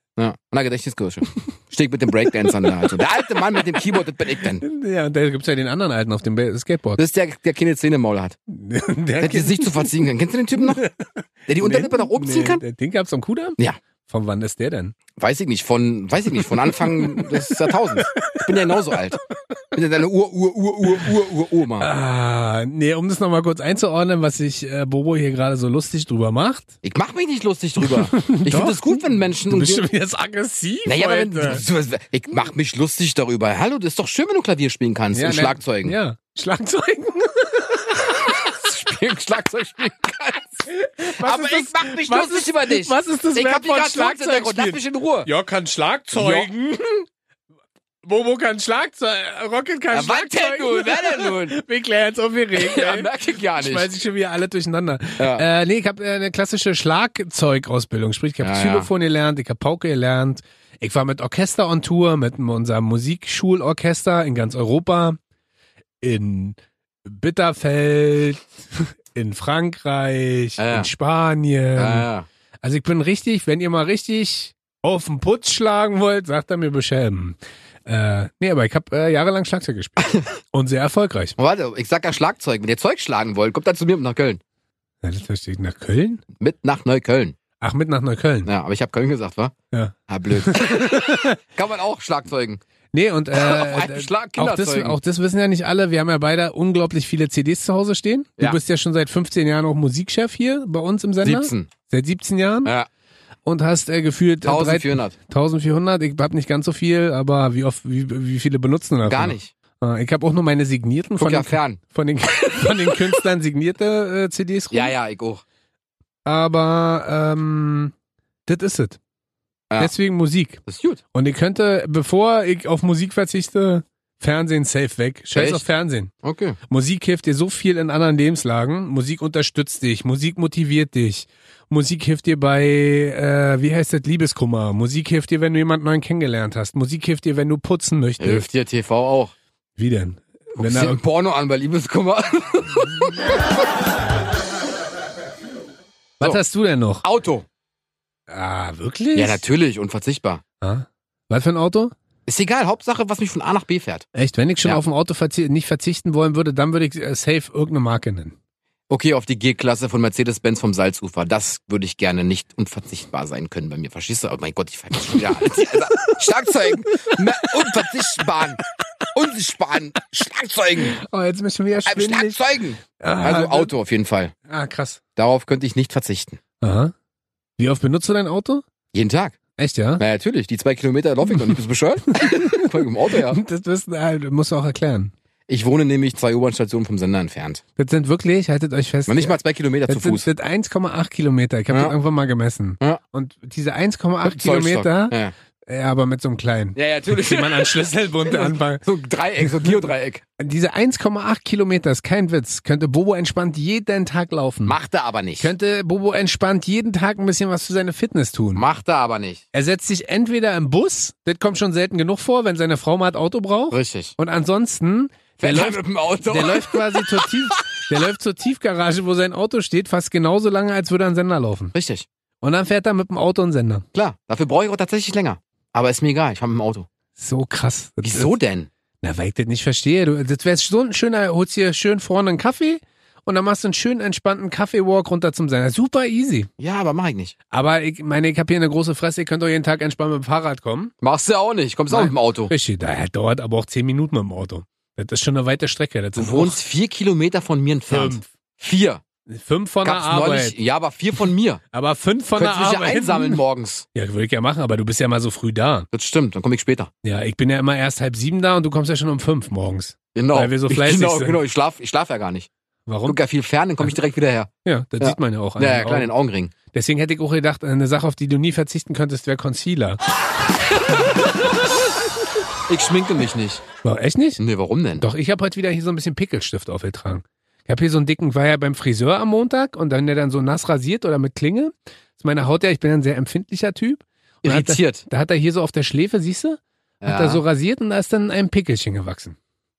Ja, an der Gedächtniskirche. Steht mit dem Breakdancern da. Also der alte Mann mit dem Keyboard, das bin ich denn. Ja, und da gibt's ja den anderen Alten auf dem Ba- Skateboard. Das ist der, der keine Zähne im Maul hat. der Der das nicht zu verziehen kann. Kennst du den Typen noch? Der die Unterlippe nach oben ziehen kann? Der, den gab's am Kudamm? Ja. Von wann ist der denn? Weiß ich nicht, von, weiß ich nicht, von Anfang des Jahrtausends. Ich bin ja genauso alt. Ich bin ja deine Ur, Ur, Ur, Ur, Ur, Ur, Oma. Ah, nee, um das nochmal kurz einzuordnen, was sich äh, Bobo hier gerade so lustig drüber macht. Ich mach mich nicht lustig drüber. Ich Doch. finde es gut, wenn Menschen. Du bist schon äh. wieder so aggressiv naja, aber wenn, heute. ich mach mich lustig darüber. Hallo, das ist doch schön, wenn du Klavier spielen kannst und ne- Schlagzeugen. Ja, Schlagzeugen. Spielen, Schlagzeug spielen kannst. Was aber ist ich das- mach mich was lustig ist- über dich. Was ist das ich Wert hab von gerade Schlagzeug Schlagzeug Lass mich in Ruhe. Ja, kann Schlagzeugen. Bobo kann Schlagzeug. Rocket kann Ja, was denn nun? Schlagzeug. Wer denn nun? Wir klären jetzt aufgeregt. Ja, ey. merk ich gar nicht. Schmeiß ich schon wieder alle durcheinander. Ja. Äh, nee, ich habe äh, eine klassische Schlagzeugausbildung. Sprich, ich habe Ja, Xylophon gelernt, ich habe Pauke gelernt. Ich war mit Orchester on Tour, mit m- unserem Musikschulorchester in ganz Europa, in Bitterfeld, in Frankreich, Ja, ja. in Spanien. Ja, Also ich bin richtig, wenn ihr mal richtig auf den Putz schlagen wollt, sagt er mir beschämen. Äh, nee, aber ich habe äh, jahrelang Schlagzeug gespielt. und sehr erfolgreich. Warte, ich sag ja Schlagzeug. Wenn ihr Zeug schlagen wollt, kommt dann zu mir nach Köln. Na, das verstehe ich. Nach Köln? Mit nach Neukölln. Ach, mit nach Neukölln. Ja, aber ich habe Köln gesagt, wa? Ja. Ah, blöd. Kann man auch Schlagzeugen. Nee, und äh, Auf einen äh, Schlag auch, Kinder das, zeugen. auch das wissen ja nicht alle. Wir haben ja beide unglaublich viele CDs zu Hause stehen. Du Ja. bist ja schon seit 15 Jahren auch Musikchef hier bei uns im Sender. 17. Seit 17 Jahren. Ja, Und hast äh, gefühlt äh, drei- 1400. 1400. Ich hab nicht ganz so viel, aber wie oft, wie, wie viele benutzen davon? Gar nicht. Äh, Ich habe auch nur meine signierten Guck von ja den, fern. von den, von den Künstlern signierte äh, CDs rum. Ja, ja, ich auch. Aber ähm, das ist es. Ja. Deswegen Musik. Das ist gut. Und ich könnte, bevor ich auf Musik verzichte, Fernsehen safe weg. Scheiß Echt? auf Fernsehen. Okay. Musik hilft dir so viel in anderen Lebenslagen. Musik unterstützt dich. Musik motiviert dich. Musik hilft dir bei, äh, wie heißt das, Liebeskummer. Musik hilft dir, wenn du jemanden neuen kennengelernt hast. Musik hilft dir, wenn du putzen möchtest. Hilft dir TV auch. Wie denn? Wenn Guckst da dir ein Porno an bei Liebeskummer. was hast du denn noch? Auto. Ah, wirklich? Ja, natürlich, unverzichtbar. Ah. Was für ein Auto? Ist egal, Hauptsache, was mich von A nach B fährt. Echt, wenn ich schon Ja. auf ein Auto verzi nicht verzichten wollen würde, dann würde ich äh, safe irgendeine Marke nennen. Okay, auf die G-Klasse von Mercedes-Benz vom Salzufer. Das würde ich gerne nicht unverzichtbar sein können bei mir. Verstehst du? Oh mein Gott, ich vergesse schon wieder alles. Also, Schlagzeugen. Me- Unverzichtbaren. Unsichtbaren. Schlagzeugen. Oh, jetzt bin ich schon wieder Äh, schwindelig. Schlagzeugen. Ah, Also das- Auto auf jeden Fall. Ah, krass. Darauf könnte ich nicht verzichten. Aha. Wie oft benutzt du dein Auto? Jeden Tag. Echt, ja? Na natürlich, die zwei Kilometer laufe ich noch nicht. Bist du bescheuert? Voll im Auto, ja. Das wissen, ah, das musst du auch erklären. Ich wohne nämlich zwei U-Bahn-Stationen vom Sender entfernt. Das sind wirklich, haltet euch fest. Noch nicht mal zwei Kilometer zu das sind, Fuß. sind 1,8 Kilometer. Ich habe Ja. das irgendwann mal gemessen. Ja. Und diese 1,8 Mit Zollstock. Kilometer, Ja, ja, aber mit so einem kleinen, ja natürlich. die man an Schlüsselbund anpackt. So ein Dreieck, so ein Geodreieck. Diese 1,8 Kilometer ist kein Witz. Könnte Bobo entspannt jeden Tag laufen. Macht er aber nicht. Könnte Bobo entspannt jeden Tag ein bisschen was für seine Fitness tun. Macht er aber nicht. Er setzt sich entweder im Bus, das kommt schon selten genug vor, wenn seine Frau mal ein Auto braucht. Richtig. Und ansonsten, der Fährt er läuft, mit dem Auto. der läuft quasi zur Tief, der läuft zur Tiefgarage, wo sein Auto steht, fast genauso lange, als würde er einen Sender laufen. Richtig. Und dann fährt er mit dem Auto einen Sender. Klar. Dafür brauche ich auch tatsächlich länger. Aber ist mir egal, ich habe ein Auto. So krass. Das Wieso Ist, denn? Na, weil ich das nicht verstehe. Du, das wäre so ein schöner, holst hier schön vorne einen Kaffee und dann machst du einen schönen, entspannten Kaffee-Walk runter zum Sender. Super easy. Ja, aber mach ich nicht. Aber ich meine, ich habe hier eine große Fresse, ihr könnt doch jeden Tag entspannt mit dem Fahrrad kommen. Machst du auch nicht. Kommst auch Nein. mit dem Auto. Richtig, da dauert aber auch zehn Minuten mit dem Auto. Das ist schon eine weite Strecke. Das Du sind wohnst vier Kilometer von mir auch entfernt. fünf. Vier. Fünf von der Gab's Arbeit. neulich. Ja, aber vier von mir. Aber fünf von Könntest der mich ja Arbeit. einsammeln morgens. Ja, würde ich ja machen, aber du bist ja mal so früh da. Das stimmt, dann komme ich später. Ja, ich bin ja immer erst halb sieben da und du kommst ja schon um fünf morgens. Genau. Weil wir so Ich- fleißig genau, sind. Genau, ich schlaf, ich schlaf ja gar nicht. Warum? Guck ja viel fern, dann komme ich direkt wieder her. Ja, das Ja. sieht man Oh, ja auch. an Ja, den ja, klar, Augen. den Augenring. Deswegen hätte ich auch gedacht, eine Sache, auf die du nie verzichten könntest, wäre Concealer. Ich schminke mich nicht. War echt nicht? Nee, warum denn? Doch, ich habe heute wieder hier so ein bisschen Pickelstift aufgetragen. Ich habe hier so einen dicken, war ja beim Friseur am Montag und dann der dann so nass rasiert oder mit Klinge. Ist meine Haut ja, ich bin ein sehr empfindlicher Typ. Und hat er, Irritiert. da hat er hier so auf der Schläfe, siehst du, hat Ja. er so rasiert und da ist dann ein Pickelchen gewachsen.